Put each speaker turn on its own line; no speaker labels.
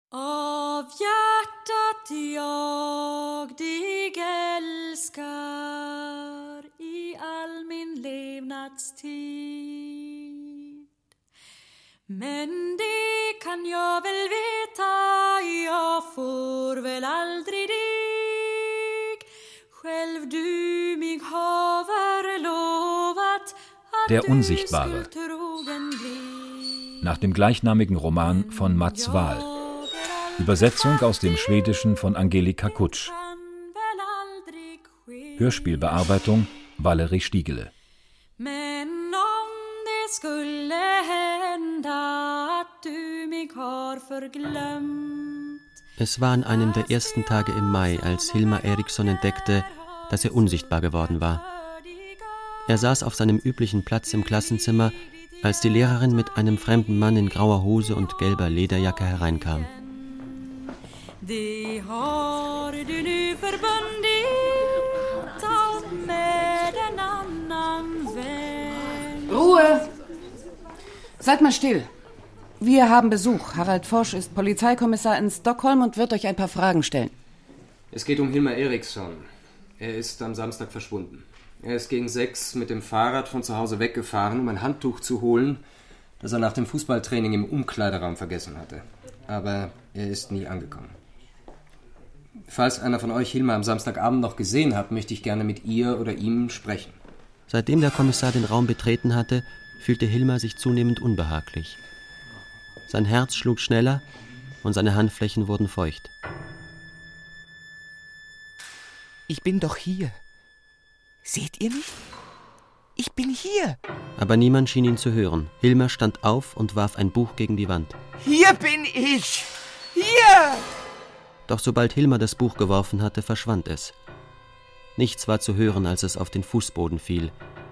Av hjärtat jag dig älskar i all min levnadstid Men det kan jag väl veta, jag får väl aldrig dig Själv du mig haver lovat att
Der
du
Unsichtbare.
skull trogen bli
nach dem gleichnamigen Roman von Mats Wahl. Übersetzung aus dem Schwedischen von Angelika Kutsch. Hörspielbearbeitung Valerie Stiegele.
Men om det skulle hända att du mig har förglömt
Es war an einem der ersten Tage im Mai, als Hilmar Eriksson entdeckte, dass er unsichtbar geworden war. Er saß auf seinem üblichen Platz im Klassenzimmer, als die Lehrerin mit einem fremden Mann in grauer Hose und gelber Lederjacke hereinkam.
Det har du nu förbundit allt med en annan vän
Ruhe! Seid mal still. Wir haben Besuch. Harald Forsch ist Polizeikommissar in Stockholm und wird euch ein paar Fragen stellen.
Es geht um Hilmar Eriksson. Er ist am Samstag verschwunden. Er ist gegen sechs mit dem Fahrrad von zu Hause weggefahren, um ein Handtuch zu holen, das er nach dem Fußballtraining im Umkleideraum vergessen hatte. Aber er ist nie angekommen. Falls einer von euch Hilmar am Samstagabend noch gesehen hat, möchte ich gerne mit ihr oder ihm sprechen.
Seitdem der Kommissar den Raum betreten hatte, fühlte Hilmar sich zunehmend unbehaglich. Sein Herz schlug schneller und seine Handflächen wurden feucht.
Ich bin doch hier. Seht ihr nicht? Ich bin hier.
Aber niemand schien ihn zu hören. Hilmar stand auf und warf ein Buch gegen die Wand.
Hier bin ich. Hier.
Doch sobald Hilmar das Buch geworfen hatte, verschwand es. Nichts war zu hören, als es auf den Fußboden fiel.